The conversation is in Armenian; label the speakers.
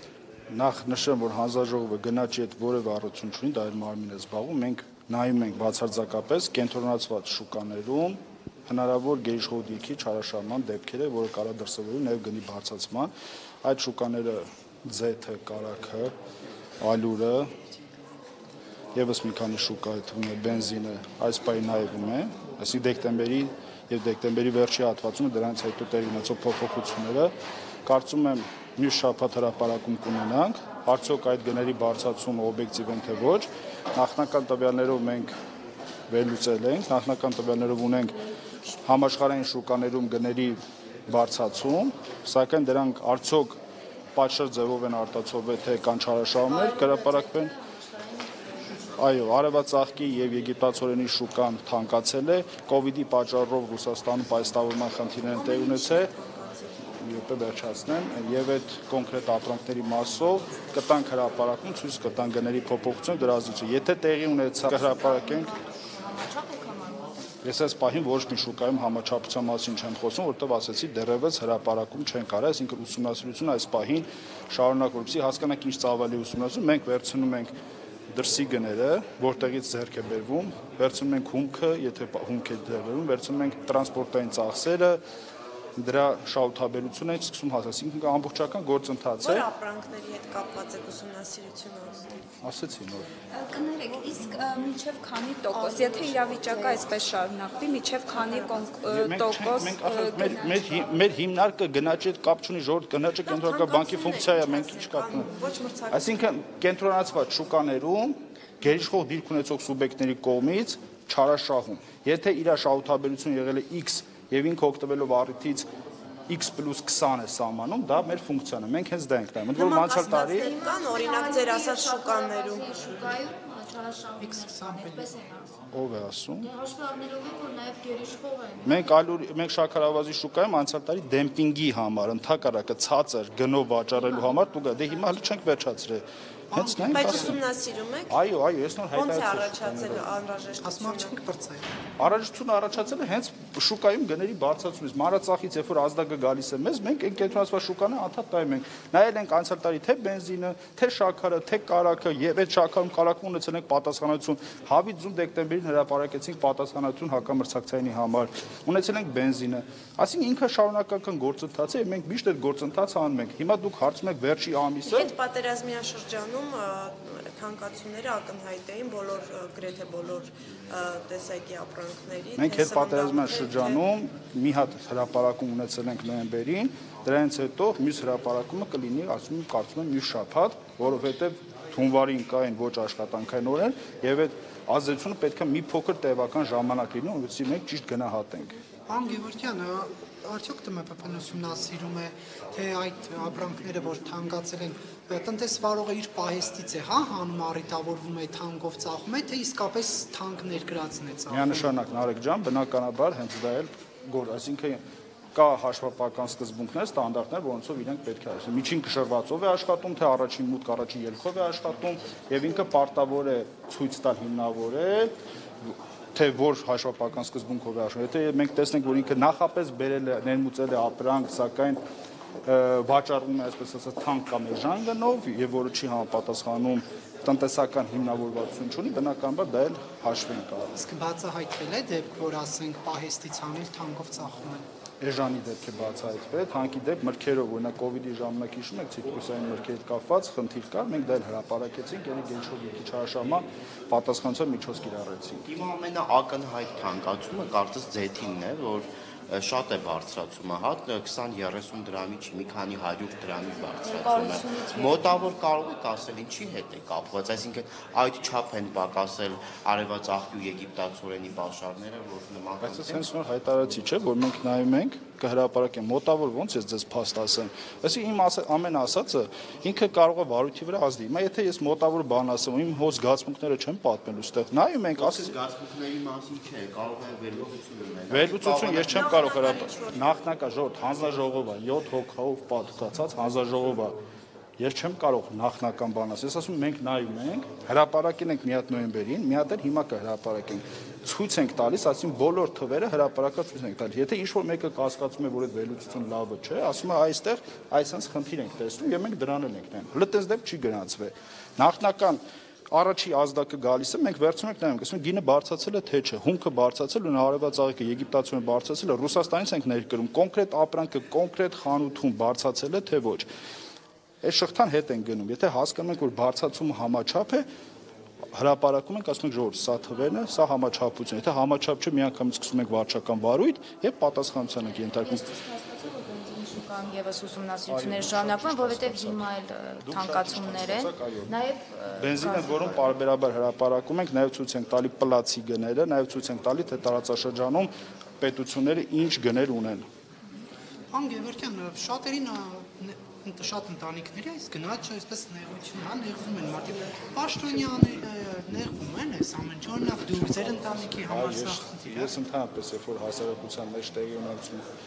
Speaker 1: նախ նշեմ, որ հանձնաժողովը գնաճի հետ որևէ առություն չունի, դա իր մարմինը զբաղվում։ Մենք նայում ենք բացարձակապես կենտրոնացված շուկաներում հնարավոր գերիշխող դիրքի չարաշահման դեպքերը, որը կարա դրսևորվի նաև գնի բարձրացման։ Այդ շուկաները ձեթը, կարակը, ալյուրը, եւս մի քանի շուկա այդվում է բենզինը, այս պահի նայվում է, այսի դեկտեմբերի եւ դեկտեմբերի վերջի հատվածում դրանից հետո տեղի ունեցող փոփոխությունները կարծում եմ մյուս շաբաթ հրապարակում կունենանք, արդյոք այդ գների բարձրացումը օբյեկտիվ են թե ոչ։ Նախնական տվյալներով մենք վերլուծել ենք, նախնական տվյալներով ունենք համաշխարհային շուկաներում գների բարձրացում, սակայն դրանք արդյոք պատշաճ ձևով են արտացոլվել, թե կան չարաշահումներ, կհրապարակվեն Այո, արևածաղկի եւ եգիպտացորենի շուկան թանկացել է, կ ូវ իդի պատճառով Ռուսաստանում պայստավորման խնդիրներ են տեղ ունեցել, յուպե վերջացնեմ եւ այդ կոնկրետ ապրանքների մասով կտանք հրապարակում ցույց կտան գների փոփոխություն դրա ազդեցություն եթե տեղի ունեցա կհրապարակենք Ես այս պահին ոչ մի շուկայում համաչափության մասին չեմ խոսում, որտեղ ասացի դեռևս հրաապարակում չեն կարա, այսինքն ուսումնասիրությունը այս պահին շարունակ որպեսզի հասկանանք ինչ ծավալի ուսումնասիրություն, մենք վերցնում ենք դրսի գները, որտեղից ձեռք է բերվում, վերցնում ենք հումքը, եթե հումք է դերվում, վերցնում ենք տրանսպորտային ծախսերը, դրա շահութաբերությունը է սկսում հասնել, ամբողջական գործընթաց է։
Speaker 2: Որ ապրանքների հետ կապված է ուսումնասիրությունը
Speaker 1: Ասեցի նոր։
Speaker 3: Կներեք, միջև քանի տոկոս, եթե իրավիճակը այսպես շարունակվի, միջև քանի տոկոս
Speaker 1: մեր մեր հիմնարկը գնաճի հետ կապ չունի, ժողովուրդ գնաճը կենտրոնական բանկի ֆունկցիա է, մենք ինչ կապ ունենք։ Այսինքն կենտրոնացված շուկաներում գերիշխող դիրք ունեցող սուբյեկտների կողմից չարաշահում։ Եթե իր շահութաբերություն եղել է X եւ ինքը օգտվելով առիթից x + 20 է սահմանում, դա մեր ֆունկցիան է։ Մենք հենց դա ենք նայում։ Ընդ որում անցյալ տարի
Speaker 2: կան օրինակ ձեր ասած շուկաներում
Speaker 4: շուկայում չարաշահում x20 պես են ասում։
Speaker 1: ով է ասում։
Speaker 4: Դե հաշվի առնելով է, որ նաև գերիշխող են։
Speaker 1: Մենք ալուր մենք շաքարավազի շուկայում անցյալ տարի դեմպինգի համար, ընդհակառակը ցածր գնով վաճառելու համար դուք դե հիմա հələ չենք վերջացրել։ Հենց նայենք
Speaker 2: բայց ուսումնասիրում եք
Speaker 1: Այո, այո, ես նոր
Speaker 2: ոնց է առաջացել անհրաժեշտ
Speaker 5: Ասում չենք բրծել։
Speaker 1: Առաջությունը առաջացել է հենց շուկայում գների բարձրացումից։ Մանրածախից երբ որ ազդագը գալիս է մեզ, մենք այն կենտրոնացված շուկանը անդադ տայում ենք։ Նայել ենք անցյալ տարի թե բենզինը, թե շաքարը, թե կարակը եւ այդ շաքարում կարակում ունեցել ենք պատասխանատվություն։ Հավիտ զում դեկտեմբերին հրապարակեցինք պատասխանատվություն հակամրցակցայինի համար։ Ունեցել ենք բենզինը։ Այսինքն ինքը շարունակական գործընթաց է, մենք միշտ այդ գործընթացը անում ենք։ Հիմա դուք հարցում եք վերջի ամիսը,
Speaker 2: Այդ պատերազմյան շրջանում քանկացումները ակնհայտ էին բոլոր գրեթե բոլոր տեսակի ապրանքների
Speaker 1: Մենք
Speaker 2: սննդամթերք, թե-
Speaker 1: շրջանում մի հատ հրապարակում ունեցել ենք նոյեմբերին, դրանից հետո մյուս հրապարակումը կլինի, ասում եմ, կարծում եմ մյուս շաբաթ, որովհետև հունվարին կային ոչ աշխատանքային օրեր եւ այդ ազդեցությունը պետք է մի փոքր տևական ժամանակ լինի, որովհետեւ մենք ճիշտ գնահատենք։
Speaker 5: Պարոն Գևորգյան, արդյոք ՏՄՊՊ-ն ուսումնասիրում է, թե այդ ապրանքները, որ թանկացել են, տնտեսվարողը իր պահեստից է, հա, հանում առիթավորվում է, թանկով ծախում է, թե իսկապես թանկ ներգրածն է ծախում։
Speaker 1: Միանշանակ Նարեկ ջան, բնականաբար հենց դա էլ գոր, այսինքն կա հաշվապահական սկզբունքներ, ստանդարտներ, որոնցով իրենք պետք է ասեն։ Միջին կշռվածով է աշխատում, թե առաջին մուտք, առաջին ելքով է աշխատում, եւ ինքը պարտավոր է ցույց տալ հիմնավորել թե որ հաշվապահական սկզբունքով է աշխատում։ Եթե մենք տեսնենք, որ ինքը նախապես բերել է, ներմուծել է ապրանք, սակայն վաճառվում է այսպես ասած թանկ կամ էժան գնով եւ որը չի համապատասխանում տնտեսական հիմնավորվածություն ունի, բնականաբար դա էլ հաշվի են կարող։
Speaker 5: Իսկ բացահայտվել է դեպք, որ ասենք պահեստից անել թանկով ծախում են։
Speaker 1: էժանի դեպք է բացահայտվել, հանքի դեպք մրգերով, օրինակ կ ូវ իդի ժամանակ հիշում եք ցիտրուսային մրգերի հետ կապված խնդիր կար, մենք դա էլ հրապարակեցինք, ելի գենչով եկի չարաշահման պատասխանատվության միջոց կիրառեցինք։
Speaker 6: Հիմա ամենաակնհայտ թանկացումը կարծես ձեթինն է, որ շատ է բարձրացումը, հա 20-30 դրամի չի, մի քանի 100 դրամի բարձրացումը։ Մոտավոր կարող եք ասել ինչի հետ է կապված, այսինքն այդ չափ են պակասել արևածաղկի ու եգիպտացորենի բաշարները, որ նման
Speaker 1: Բայց ես հենց նոր հայտարարեցի, չէ, որ մենք նայում ենք, կհրապարակեմ մոտավոր ոնց ես ձեզ փաստ ասեմ։ Այսինքն իմ ասա, ամեն ասածը ինքը կարող է վարույթի վրա ազդի։ Հիմա եթե ես մոտավոր բան ասեմ, իմ հոց զգացմունքները չեմ պատմելու ստեղ։ Նայում ենք, ասես
Speaker 6: զգացմունքների մասին չէ, կարող է վերլուծություն ունենալ։
Speaker 1: վերլուծություն ես չեմ կարող հրապարակ նախնական ժողով հանձնաժողովը 7 հոգով պատկացած հանձնաժողովը Ես չեմ կարող նախնական բան ասել։ Ես ասում մենք նայում ենք, հրապարակել ենք մի հատ նոյեմբերին, մի հատ էլ հիմա կհրապարակենք։ Ցույց ենք տալիս, ասին բոլոր թվերը հրապարակա ցույց ենք տալիս։ Եթե ինչ որ մեկը կասկածում է, որ այդ վերլուծություն լավը չէ, ասում է այստեղ այսպես խնդիր ենք տեսնում եւ մենք դրան ենք նայում։ Հələ տես դեպք չի գնացվել։ Նախնական առաջի ազդակը գալիս է, մենք վերցնում ենք նայում, ասում գինը բարձացել է թե չէ, հումքը բարձացել ու հարևած աղիքը Եգիպտացիոն բարձացել է, Ռուսաստանից ենք ներկրում, կոնկրետ ապրանքը, կոնկրետ խանութում բարձացել է թե ոչ այս շղթան հետ են գնում։ Եթե հասկանում ենք, որ բարձացումը համաչափ է, հրաապարակում ենք, ասում ենք ժողովուրդ, սա թվերն է, սա համաչափություն։ Եթե համաչափ չէ, միանգամից սկսում ենք վարչական վարույթ եւ պատասխանության ենք ենթարկվում։
Speaker 4: շուկան եւս ուսումնասիրություններ շարունակվում, որովհետեւ հիմա էլ թանկացումներ են, նաեւ
Speaker 1: բենզինը, որում parberabar հրաապարակում ենք, նաեւ ցույց ենք տալի պլացի գները, նաեւ ցույց ենք տալի թե տարածաշրջանում պետությունները ինչ գներ ունեն։
Speaker 5: Ան Գևորգյան, շատերին շատ ընտանիքների այս գնաճը այսպես նեղություն, հա, նեղվում են մարդիկ։ Պաշտոնյաները նեղվում են այս ամեն ինչ։ Օրինակ դու ձեր ընտանիքի համար սա խնդիր է։
Speaker 1: Ես ընդհանրապես երբ որ հասարակության մեջ տեղի ունեցում